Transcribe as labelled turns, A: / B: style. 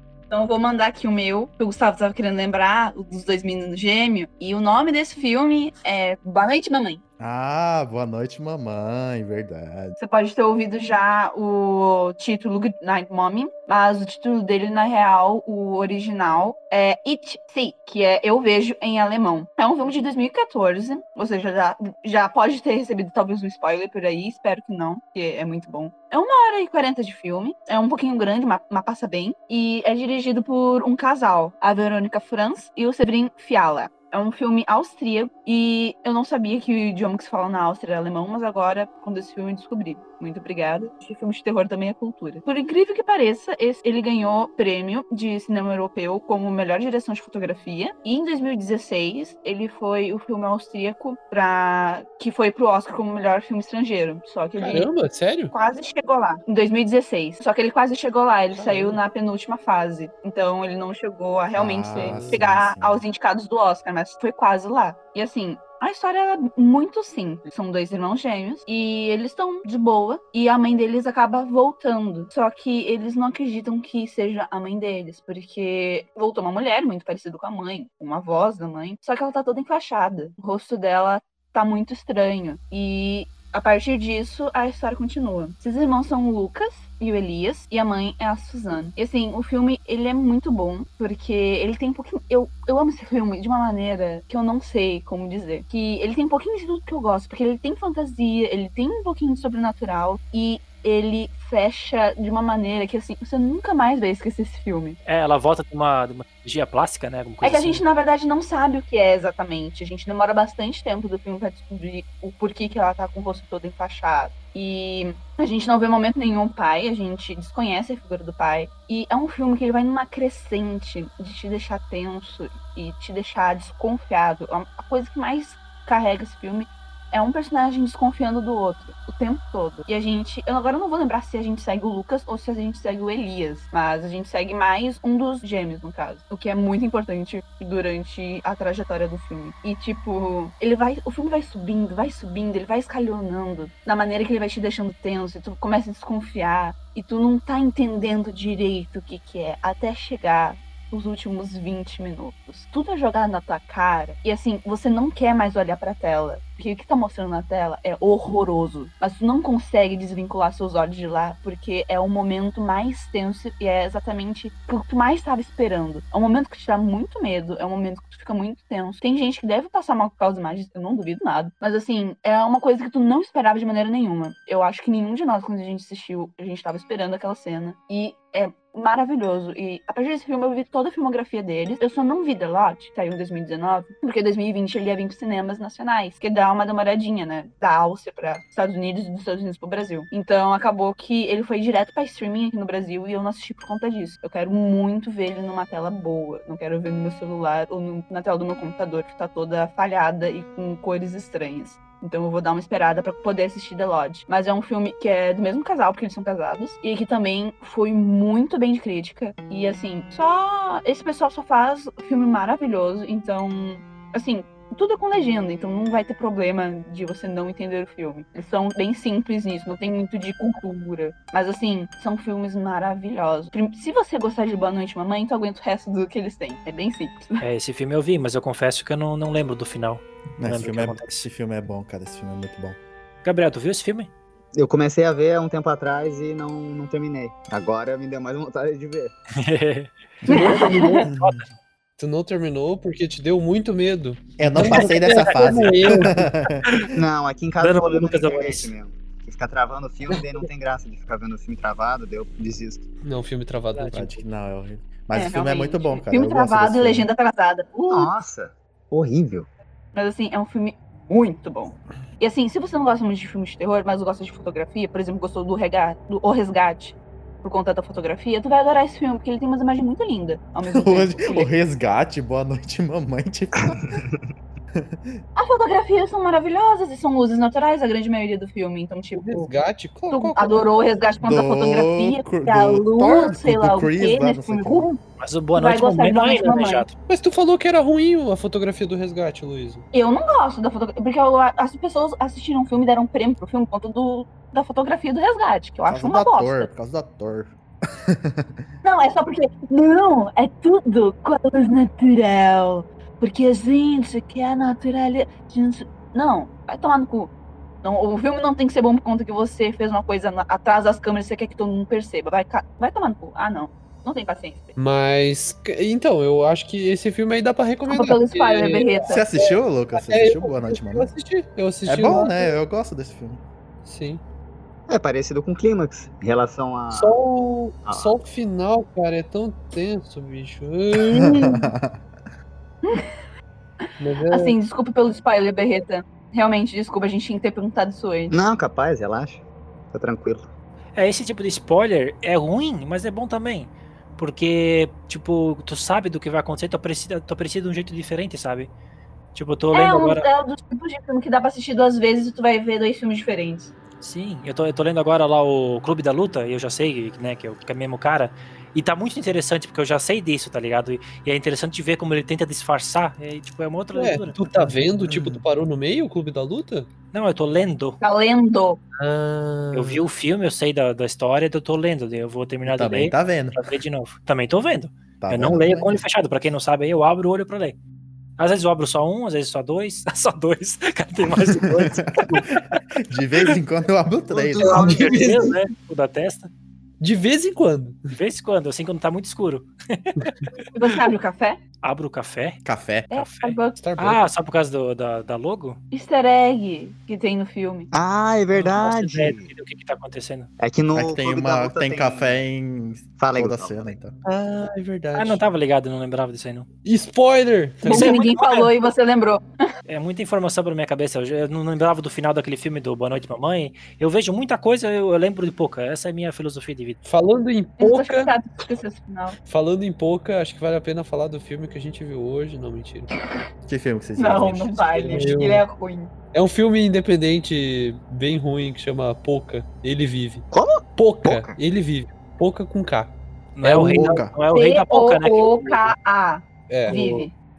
A: Então eu vou mandar aqui o meu, que o Gustavo tava querendo lembrar, o dos dois meninos gêmeos. E o nome desse filme é Boa Noite, Mamãe.
B: ah, boa noite, mamãe, verdade.
A: Você pode ter ouvido já o título Good Night Mommy, mas o título dele, na real, o original, é It See, que é Eu Vejo em alemão. É um filme de 2014, ou seja, já, já pode ter recebido talvez um spoiler por aí, espero que não, porque é muito bom. É uma hora e 40 de filme, é um pouquinho grande, mas, mas passa bem, e é dirigido por um casal, a Verônica Franz e o Severin Fiala. É um filme austríaco e eu não sabia que o idioma que se fala na Áustria era alemão, mas agora, quando esse filme, eu descobri. Muito obrigada. Esse filme de terror também é cultura. Por incrível que pareça, esse- ele ganhou prêmio de cinema europeu como melhor direção de fotografia. E em 2016, ele foi o filme austríaco pra... que foi pro Oscar como melhor filme estrangeiro. Só que ele
C: Caramba, sério?
A: quase chegou lá, em 2016. Só que ele quase chegou lá, ele
C: Caramba.
A: saiu na penúltima fase. Então ele não chegou a realmente
B: Ah,
A: ser-
B: sim,
A: chegar
B: sim.
A: aos indicados do Oscar, mas foi quase lá. E assim. A história é muito simples. São dois irmãos gêmeos e eles estão de boa e a mãe deles acaba voltando. Só que eles não acreditam que seja a mãe deles, porque voltou uma mulher muito parecida com a mãe, com uma voz da mãe, só que ela tá toda enfaixada. O rosto dela tá muito estranho e a partir disso, a história continua. Esses irmãos são o Lucas e o Elias, e a mãe é a Suzana. E assim, o filme, ele é muito bom, porque ele tem um pouquinho... Eu, eu amo esse filme de uma maneira que eu não sei como dizer. Que ele tem um pouquinho de tudo que eu gosto, porque ele tem fantasia, ele tem um pouquinho de sobrenatural, e ele fecha de uma maneira que, assim, você nunca mais vai esquecer esse filme.
D: É, ela volta de uma, de uma cirurgia plástica, né? Alguma
A: É
D: coisa
A: que a
D: assim.
A: gente, na verdade, não sabe o que é exatamente. A gente demora bastante tempo do filme pra descobrir o porquê que ela tá com o rosto todo enfaixado. E a gente não vê em momento nenhum o pai, a gente desconhece a figura do pai. E é um filme que ele vai numa crescente de te deixar tenso e te deixar desconfiado. É A a coisa que mais carrega esse filme é um personagem desconfiando do outro o tempo todo. E a gente. Eu agora não vou lembrar se a gente segue o Lucas ou se a gente segue o Elias. Mas a gente segue mais um dos gêmeos, no caso. O que é muito importante durante a trajetória do filme. E tipo, ele vai. O filme vai subindo, vai subindo, ele vai escalonando. Da maneira que ele vai te deixando tenso. E tu começa a desconfiar. E tu não tá entendendo direito o que, que é. Até chegar os últimos 20 minutos. Tudo é jogado na tua cara e assim, você não quer mais olhar pra tela, porque o que tá mostrando na tela é horroroso, mas tu não consegue desvincular seus olhos de lá, porque é o momento mais tenso e é exatamente o que tu mais estava esperando. É um momento que te dá muito medo, é um momento que tu fica muito tenso. Tem gente que deve passar mal por causa das imagens, eu não duvido nada, mas assim, é uma coisa que tu não esperava de maneira nenhuma. Eu acho que nenhum de nós quando a gente assistiu, a gente tava esperando aquela cena e é maravilhoso. E a partir desse filme eu vi toda a filmografia deles. Eu só não vi The Lot, que saiu em 2019, porque em 2020 ele ia vir pros cinemas nacionais, que dá uma demoradinha, né? Da Áustria para Estados Unidos e dos Estados Unidos pro Brasil. Então acabou que ele foi direto pra streaming aqui no Brasil e eu não assisti por conta disso. Eu quero muito ver ele numa tela boa. Não quero ver no meu celular ou no- na tela do meu computador, que tá toda falhada e com cores estranhas. Então eu vou dar uma esperada pra poder assistir The Lodge. Mas é um filme que é do mesmo casal, porque eles são casados. E que também foi muito bem de crítica. E assim, só. Esse pessoal só faz filme maravilhoso. Então, assim, tudo é com legenda. Então não vai ter problema de você não entender o filme. Eles são bem simples nisso, não tem muito de cultura. Mas assim, são filmes maravilhosos. Prim- Se você gostar de Boa Noite Mamãe, então aguenta o resto do que eles têm. É bem simples.
D: É, esse filme eu vi, mas eu confesso que eu não, não lembro do final.
B: Não, esse,
D: Lembra o
B: filme
D: que
B: é,
D: acontece.
B: esse filme é bom, cara. Esse filme é muito bom.
D: Gabriel, tu viu esse filme?
E: Eu comecei a ver há um tempo atrás e não, não terminei. Agora me deu mais vontade de ver.
C: Tu não terminou porque te deu muito medo.
B: Eu não passei dessa fase.
A: é
C: Como eu.
E: Não, aqui em casa
D: Dando
E: eu vou olhando
D: Lucas
E: na internet
D: Amorim.
E: mesmo. Porque ficar travando o filme, daí não tem graça de ficar vendo o filme travado, daí eu desisto.
C: Não, filme travado. não
D: Verdade.
C: tinha.
B: Acho que Não, é horrível. Mas
A: É,
B: o filme é
A: realmente.
B: muito bom, cara.
A: filme
B: eu gosto
A: travado
B: desse
A: e
B: filme.
A: legenda atrasada.
E: Ah,
A: Uh,
E: Nossa, horrível.
A: mas assim, é um filme muito bom. E assim, se você não gosta muito de filmes de terror, mas gosta de fotografia, por exemplo, gostou do, rega- do O Resgate por conta da fotografia, tu vai adorar esse filme, porque ele tem umas imagens muito lindas ao mesmo tempo.
B: O, o
A: Ele-
B: resgate, boa noite, mamãe. Tipo,
A: As fotografias são maravilhosas e são luzes naturais, a grande maioria do filme. Então, tipo,
C: Resgate? Qual,
A: tu
C: qual- qual-
A: adorou o resgate quanto a
B: é Do-
A: fotografia,
B: do
A: porque a luz,
B: Thor,
A: sei
B: do
A: lá o
B: Chris,
A: quê,
B: lá,
A: né?
B: não
A: Tipo,
B: sei qual.
A: uh,
D: Mas o Boa
A: Vai
D: Noite
A: gostar de
D: Mamãe não
A: Boa Noite,
D: ainda, né,
A: Mamãe.
D: Jato?
C: Mas tu falou que era ruim a fotografia do resgate, Luiz.
A: eu não gosto da fotografia, porque eu- as pessoas assistiram o filme e deram prêmio pro filme por conta do, da fotografia do resgate, que eu
B: por
A: acho
B: causa
A: uma
B: do ator,
A: bosta.
B: por causa do ator.
A: Não, é só porque. Não, é tudo com a luz natural. Porque a gente quer naturalidade. Gente, não, vai tomar no cu. Não, o filme não tem que ser bom por conta que você fez uma coisa na- atrás das câmeras e você quer que todo mundo perceba. Vai, ca- vai tomar no cu. Ah, não. Não tem paciência.
C: Mas, c- então, eu acho que esse filme aí dá pra recomendar.
A: Culpa pelo
C: porque-
A: spoiler, é Berreta.
B: Você assistiu, Lucas? Você
C: É,
B: assistiu
C: eu-
B: Boa Noite,
C: Eu
B: mamãe?
C: assisti, eu assisti.
B: né? É bom,
C: lá.
B: né? Eu gosto desse filme.
C: Sim.
E: É parecido com o Clímax, em relação a.
C: Só o,
E: Ah.
C: só o final, cara, é tão tenso, bicho. Mas é-
A: Assim, desculpa pelo spoiler, Berreta. Realmente, desculpa, a gente tinha que ter perguntado isso antes.
E: Não, capaz, relaxa. Tá tranquilo.
D: É, esse tipo de spoiler é ruim, mas é bom também. Porque, tipo, tu sabe do que vai acontecer, tu aprecia, tu aprecia de um jeito diferente, sabe? Tipo, eu tô lendo
A: É um,
D: agora.
A: é um dos tipos de filme que dá pra assistir duas vezes e tu vai ver dois filmes diferentes.
D: Sim, eu tô, eu tô lendo agora lá o Clube da Luta, e eu já sei, né, que é o que é o mesmo cara. E tá muito interessante, porque eu já sei disso, tá ligado? E, e é interessante ver como ele tenta disfarçar. É, tipo, é uma outra
C: Ué,
D: leitura.
C: tu tá vendo, tipo, tu parou no meio, o Clube da Luta?
D: Não, eu tô lendo.
A: Tá lendo.
C: Ah.
D: Eu vi o filme, eu sei da, da história, eu tô lendo. Eu vou terminar de
B: Também
D: ler
B: tá vendo.
D: pra ver de novo. Também tô vendo.
B: Tá
D: eu
B: vendo
D: não leio
B: também.
D: com o olho fechado. Pra quem não sabe, aí eu abro o olho pra ler. Às vezes eu abro só um, às vezes só dois, só dois. Cara, tem mais de dois.
B: De vez em quando eu abro três.
D: Eu abro o terceiro, né? O da testa.
C: De vez em quando.
D: De vez em quando, assim quando tá muito escuro.
A: E Você abre o café?
D: Abro o café.
B: Café.
A: É,
D: Café.
A: Starbucks.
C: Starbucks.
D: Ah, só por causa do- da, da logo?
A: Easter egg que tem no filme.
E: Ah, é
D: Não
E: verdade.
D: faço ideia do que- do que, que tá acontecendo.
E: É que no.
B: É que tem,
E: Clube da
B: uma,
E: Luta
B: tem, café em
E: Fala aí,
B: toda a
E: Gustavo.
B: cena, então.
C: Ah, é verdade.
D: Ah, não tava ligado, não lembrava disso aí, não.
C: Spoiler!
A: Bom,
D: Isso é
A: que ninguém
D: muito bom,
A: falou e você lembrou.
D: É muita informação pra minha cabeça. Eu já- Eu não lembrava do final daquele filme do Boa Noite Mamãe. Eu vejo muita coisa, eu, eu lembro de pouca. Essa é a minha filosofia de vida.
C: Falando em
A: Eu tô
C: pouca,
A: chateado que esqueceu esse final.
C: falando em pouca, acho que vale a pena falar do filme que a gente viu hoje. Não, mentira.
B: Que filme que vocês
A: Não,
B: viram?
A: não vale.
C: Eu-
A: Ele é ruim.
C: É um filme independente bem ruim que chama Pouca, Ele Vive.
E: Como?
C: Pouca,
E: Pouca?
C: Ele Vive. Pouca com K.
D: Não é,
C: É
D: o
C: o
D: rei da,
B: Oca.
D: não é o rei da pouca, né? que-
A: T-O-O-K-A.
C: É.
A: Vive.